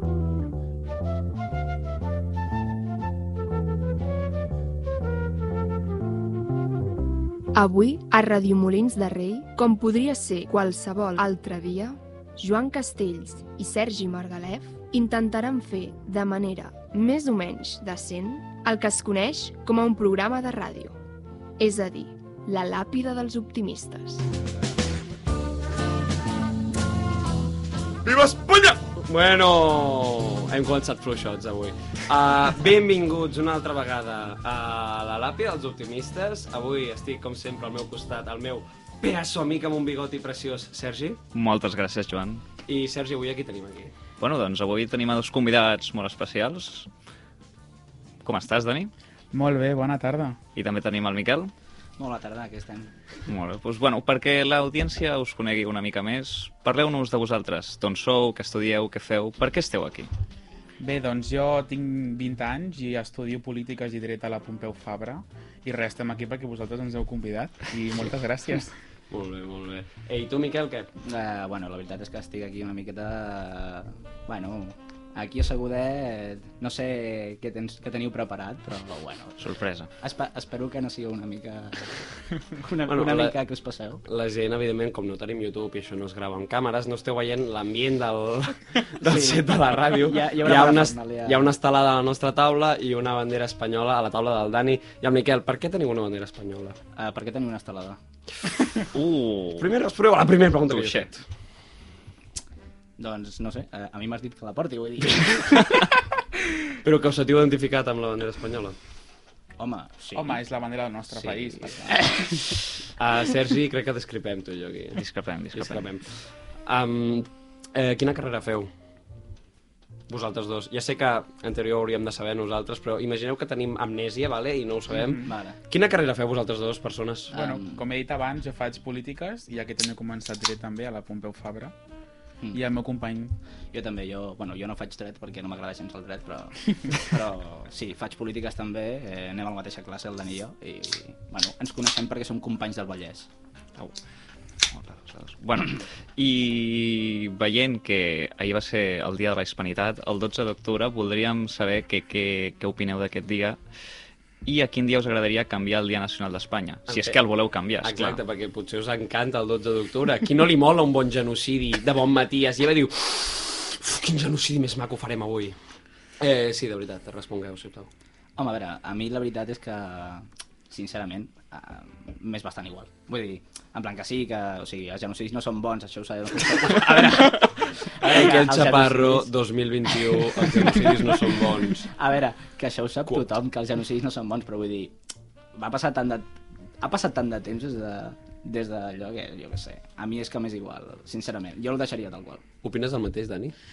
Avui, a Radiomolins de Rei, com podria ser qualsevol altre dia, Joan Castells i Sergi Margalef intentaran fer, de manera més o menys decent, el que es coneix com a un programa de ràdio, és a dir, la làpida dels optimistes. Viva Espanya! Bueno, hem començat fluixots avui. Uh, benvinguts una altra vegada a la Làpia dels Optimistes. Avui estic, com sempre, al meu costat, el meu pedaço amic amb un bigoti preciós, Sergi. Moltes gràcies, Joan. I Sergi, avui aquí tenim aquí. Bueno, doncs avui tenim a dos convidats molt especials. Com estàs, Dani? Molt bé, bona tarda. I també tenim el Miquel. Molt a tarda, aquí estem. Molt bé. Doncs, bueno, perquè l'audiència us conegui una mica més, parleu-nos de vosaltres, d'on sou, què estudieu, què feu, per què esteu aquí? Bé, doncs jo tinc 20 anys i estudio Polítiques i Dret a la Pompeu Fabra i res, estem aquí perquè vosaltres ens heu convidat i moltes gràcies. Molt bé, molt bé. Ei, tu, Miquel, què? Uh, bueno, la veritat és que estic aquí una miqueta... eh, bueno, aquí a Segudet no sé què, tens, què teniu preparat, però bueno... Sorpresa. Espe espero que no sigui una mica... Una, Bueno, bueno, una la- mica que us passeu. La gent, evidentment, com no tenim YouTube i això no es grava amb càmeres, no esteu veient l'ambient del, del Sí. set de la ràdio. Hi ha- hi hi, haurà ha una una, parafernàlia. hi ha una estelada a la nostra taula i una bandera espanyola a la taula del Dani. I el Miquel, per què teniu una bandera espanyola? Uh, per què teniu una estelada? Uh! Primer, es prova la primera pregunta. que jo Tuixet. Doncs no sé, uh, a mi m'has dit que la porti, vull dir... faig. Però que us sentiu identificat amb la bandera espanyola. Home, sí. Sí. Home, és la bandera del nostre Sí. sí. país. Uh, Sergi, crec que discrepem tu i jo aquí. Discrepem, Discrepem. discrepem. Um, eh, quina carrera feu? Vosaltres dos. Ja sé que en teoria ho hauríem de saber nosaltres, però imagineu que tenim amnèsia, vale? i no ho sabem. Mm Vale. Quina carrera feu vosaltres dues persones? Mm-hmm. Ah. Bueno, com he dit abans, jo faig Polítiques i aquest any he començat Dret també a la Pompeu Fabra Mm. i el meu company. Jo també, jo, bueno, jo no faig dret perquè no m'agrada gens el dret, però, però sí, faig polítiques també, eh, anem a la mateixa classe, el Dani i jo, i bueno, ens coneixem perquè som companys del Vallès. Au. Bueno, i veient que ahir va ser el dia de la hispanitat, el 12 d'octubre, voldríem saber què què- què opineu d'aquest dia i a quin dia us agradaria canviar el Dia Nacional d'Espanya, si és Ente- que el voleu canviar, esclar. Exacte, perquè potser us encanta el 12 d'octubre. Qui no li mola un bon genocidi de bon matí? Es lleva i diu, "Uf, quin genocidi més maco farem avui. Eh, sí, de veritat, respongueu, sisplau. Home, a veure, a mi la veritat és que, sincerament, eh, m'és bastant igual. Vull dir, en plan que sí, que o sigui, els genocidis no són bons, això ho sabem. A veure, a Eh, Aquell els xaparro genocidis- 2021, els genocidis no són bons. A veure, que això ho sap tothom, que els genocidis no són bons, però vull dir, va passar tant de... ha passat tant de temps des de des d'allò que, jo què sé, a mi és que m'és igual, sincerament, jo el deixaria tal qual. Opines el mateix, Dani?